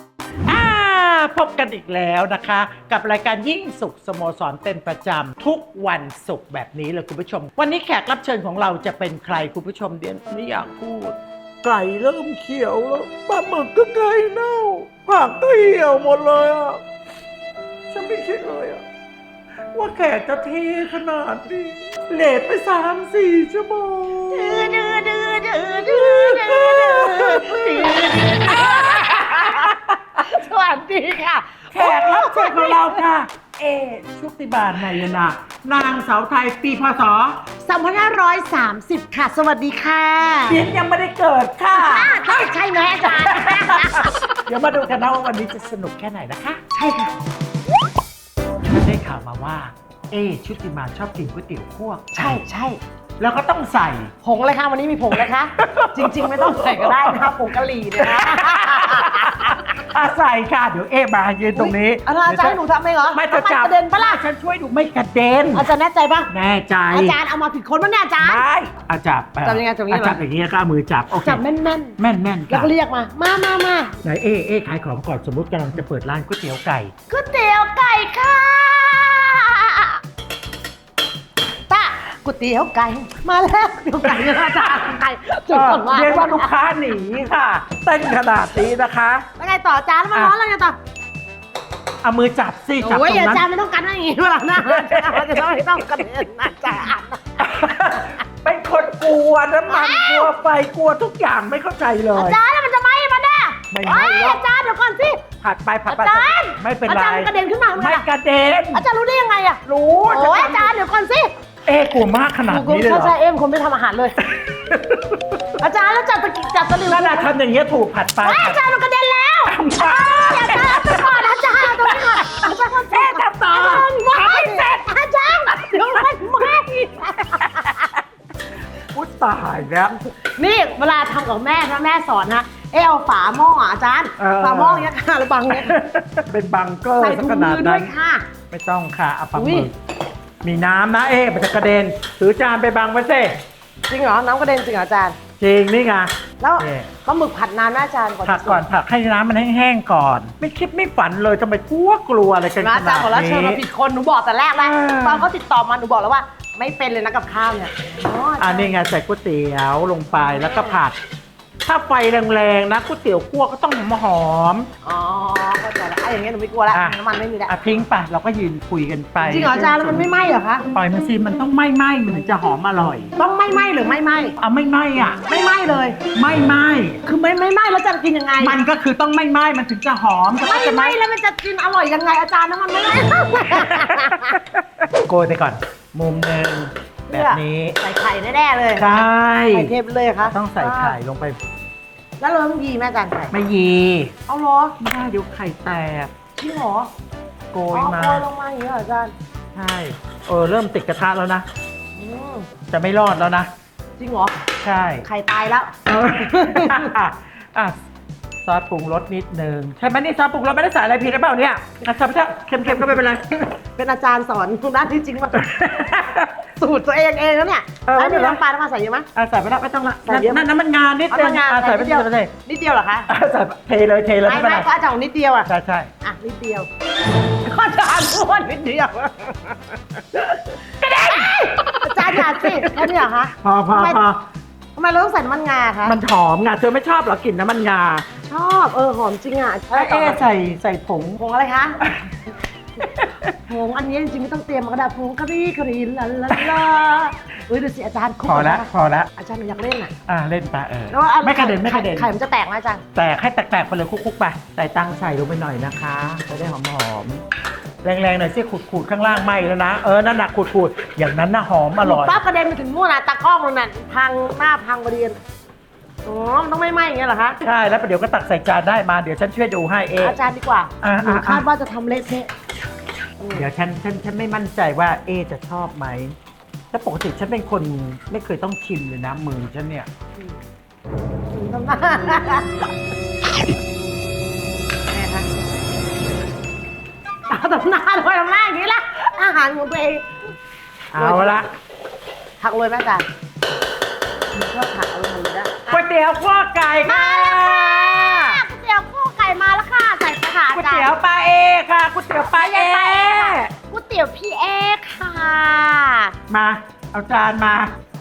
พบกันอีกแล้วนะคะ กับรายการยิ่งสุขสโมสรเป็นประจำทุกวันศุกร์แบบนี้เลยคุณผู้ชม วันนี้แขกรับเชิญของเราจะเป็นใครคุณผู้ชมเดียนไม่อยากพูด ไก่เริ่มเขียวแล้วปลาหมึกก็ไก่เน่าผักก็เหี่ยวหมดเลยอะฉันไม่คิดเลยอะว่าแขกจะเทขนาดนี้เลทไปสามสี่ชั่วโมงดื้อดื้อดื้อดื้อดื้อดื้อดื้อ ดื้อสวัสดีค่ะ แขกรับเชิญของเราค่ะ เอชุติบาลนายนานางสาวไทยปีพศ2530 ค่ะ สวัสดีค่ะเพียงยังไม่ได้เกิดค่ะอ่าใช่ใช่ไหมอาจารย์เดี๋ยวมาดูกันนะว่าวันนี้จะสนุกแค่ไหนนะคะ ใช่ค่ะ ฉันได้ข่าวมาว่า เอชุติมาชอบกินก๋วยเตี๋ยวคั่วใช่ใช่ แล้วก็ต้องใส่ ผงเลยค่ะวันนี้มีผงเลยค่ะจริง ๆ ไม่ต้องใส่ก็ได้นะคะผงกะหรี่เนี่ยนะอาใส่ค่ะ เดี๋ยวเอมายืนตรงนี้อาจารย์จะให้หนูทำไหมเหรอไม่จะน้ำนจับกระเด็นปะล่ะฉันช่วยดูไม่กระเด็นอาจารย์แน่ใจปะแน่ใจ อาจารย์เอามาผิดคนปะเนี่ยอาจารย์ไม่อาจับจับยังไงจับอย่างนี้อะจับเหรออย่างนี้แล้วก็เอามือจับโอเคจับแม่นแม่นแม่นๆแล้วค่ะก็เรียกมา มามามาไหนเอเอขายของก่อนสมมติกำลังจะเปิดร้านก๋วยเตี๋ยวไก่ก๋วยเตี๋ยวไก่ค่ะ ก๋วยเตี๋ยวไก่มาแล้วเดี๋ยวไก่เนี่ยอาจารย์ไก่จุดก่อนมาเรียนว่าลูกค้าหนีค่ะ เต้นขนาดนี้นะคะแล้วไงต่ออาจารย์แล้วมันร้อนแล้วไงต่อเอามือจับสิจับตโอ้ยรงอานั้นจารย์ไม่ต้องกันอย่างนี้เวลาหน้าอาจารย์จะต้องไม่ต้องกระเด็นอาจารย์เป็นคนกลัวน้ำมันอ้าวกลัวไฟกลัวทุกอย่างไม่เข้าใจเลอายจารย์แล้วมันจะไหม้มาแน่ไม่ไหม้เอ้ยหรอกอาจารย์เดี๋ยวก่อนสิผัดไปผัดไปอาจารย์ไม่เป็นอาไรจารย์มันกระเด็นขึ้นมาไม่กระเด็นอาจารย์รู้ได้ยังไงอะรู้โอ้ยอาจารย์เดี๋ยวก่อนสิ เอ๊ะกลัวมากขนาดนี้เลยเหรใช่ใช่อเอ็มคนไม่ทำอาหารเลย อาจารย์แล้วจับตะกิจับตะหลิวนั่นแหละทำอย่างเงี้ยถูกผัดไปเฮ้ยอาจารย์มันกระเด็นแล้วทำไปอาจารย์ไปก่อนอาจารย์ตรงนี้ก่อนอาจารย์เอ๊ะทำต่ออาจารย์ไม่ทำไม่เสร็จอาจารย์เดี๋ยวมันไม่อุ้ยตายแล้วนี่เวลาทำกับแม่ถ้าแม่สอนนะเอะเอาฝาหม้ออะอาจารย์เออฝาหม้ออย่างเงี้ยค่ะแล้วบังเงี้ยเป็นบังเกอร์ใส่สักถุงขนามืดอด้นั้วนยค่ะ ไม่ต้องค่ะเอาปลาหอุ๊มึยก มีน้ำนะเอ๊ะมันจะกระเด็นถือจานไปบังไว้สิจริงเหรอ น้ำกระเด็นจริงเหรออาจารย์ จริงนี่ไง แล้วเอ๊ะปลาหมึกผัดนานไหมอาจารย์ก่อนผักก่อนผักให้น้ำมันแห้งๆก่อน ไม่คิดไม่ฝันเลยทำไมกลัวกลัวอะไรกันนะขอาจานาดรย์บอกแล้วเชิญมานี้ ผิดคนหนูบอกแต่แรกแล้วเออตอนเขาติดต่อมาหนูบอกแล้วว่า ไม่เป็นเลยนะกับข้าวเนี่ยอ๋ออาจารย์อันนี้ไงใส่ก๋วยเตี๋ยวลงไปแล้วก็ผัด ถ้าไฟแรงๆนะก๋วยเตี๋ยวคั่วก็ต้องหอม อ๋อเข้าใจแล้วไอ้อย่างเงี้ยหนูไม่กลัวแล้วอะ น้ำมันไม่มีแล้วๆอะทิ้งไปเราก็ยืนคุยกันไปจริงเหรออาจารย์แล้วมันไม่ไหม้เหรอคะปล่อยมันสิมันต้องไหม้ไหม้ๆมันถึงจะหอมอร่อยต้องไม่ไหม้หรือไม่ไหม้อะไม่ไหม้อะ ไม่ไหม้เลย ไม่ไหม้คือไม่ไม่ไหม้แล้วจะกินยังไงมันก็คือต้องไม่ไหม้มันถึงจะหอมไม่จะไหม้แล้วมันจะกินอร่อยยังไงอาจารย์น้ำมันไม่ไหม้ โกยไปก่อน มุมหนึ่ง แบบนี้ ใส่ไข่แน่ๆเลยใช่ไข่เทพเลยค่ะต้องใส่ไข่ลงไป แล้วเราต้องยีแม่อาจารย์ไข่ไม่ยี เอาเหรอไม่ได้เดี๋ยวไข่แตกจริงเหรอโกอ๋ยอมาโกยลงมาอย่างนี้เหรออาจารย์ใช่เออเริ่มติดกระทะแล้วนะอืมจะไม่รอดแล้วนะจริงเหรอใช่ไข่ตายแล้วเอออะซอสปรุงรสนิดนึงใช่ไหมนี่ซอสปรุงรสไม่ได้ใส่อะไรผิดหรือเปล่าเนี่ยอะใส่ไปเถอะเค็มๆก็ไม่เป็นไร เป็นอาจารย์สอนด้านที่จริงว่า สูตรตัวเองเองแล้วเนี่ยเออแล้วไม่นี่เป็นไร น้ำปลาน้ำปลาใส่เยอะไหม อะใส่ไปแล้วไม่ต้องละใส่เยอะนั่นน้ำมันงานนิดเอานึงน้ำงานอะใส่ไปนิดเดียวใส่ไปเลยนิดเดียวเหรอคะอะใส่ไปเทเลยเทเลยไม่ไม่เป็นไม่ไรก็อาจารย์บอกนิดเดียวอะ ใช่ใช่อะนิดเดียวอาจารย์พูดนิดเดียวกระเด็นอาจารย์อย่าสิแค่นี้เหรอคะพอพอทำไมพอทำไมเราต้องใส่น้ำมันงาคะมันหอมไงเธอไม่ชอบเหรอกลิ่นน้ำมันงาชอบเออหอมจริงอะแล้วเอ๊ะใส่ใส่ผงผงอะไรคะ ผงอันนี้จริงๆไม่ต้องเตรียมมากระดาษผงกะหรี่กะหรี่ลาลาลาเฮ้ยดูสิอาจารย์ครบพอแล้วนะพอแล้วอาจารย์หนูอยากเล่นอะอะเล่นไปเออแล้วว่าอัไม่กระเด็นไม่กระเด็นไข่มันจะแตกไหมอาจารย์แตกให้แตกๆไปเลยคุกๆไปใส่ตังใส่ลงไปหน่อยนะคะจะได้หอมๆแรงๆหน่อยสิขูดๆข้างล่างไหมแล้วนะเออนั่นน่ะขูดๆอย่างนั้นน่ะหอมอร่อยป้ากระเด็นไปถึงนู่นน่ะตากล้องนู่นน่ะพังหน้าพังบริเวณอ๋อมันต้องไม่ไหม้อย่างเงี้ยเหรอคะใช่แล้วประเดี๋ยวก็ตักใส่จานได้มาเดี๋ยวฉันช่วยดูให้เองอาจารย์ดีกว่าอะหนูอะคาดว่าจะทำเละเทะ เดี๋ยวฉันฉันฉันไม่มั่นใจว่าเอจะชอบไหมแล้วปกติฉันเป็นคนไม่เคยต้องชิมเลยนะมือฉันเนี่ยทำหน้าแม่คะเอาทำหน้าด้วยทำหน้าอย่างนี้ละอาหารของตัวเองเอาละผักโรยไหมอาจารย์มีชอบผักเอาลงเลยนะก๋วยเตี๋ยวข้อไก่มาค่ะแล้วค่ะ ก๋วยเตี๋ยวข้าวไก่มาแล้วค่ะใส่ไป ค่ะก๋วยอาจารเตี๋ยวย์ปลาเอค่ะก๋วยเตี๋ยวปลาเอ ก๋วยเตี๋ยวพี่เอค่ะมา เอาจานมา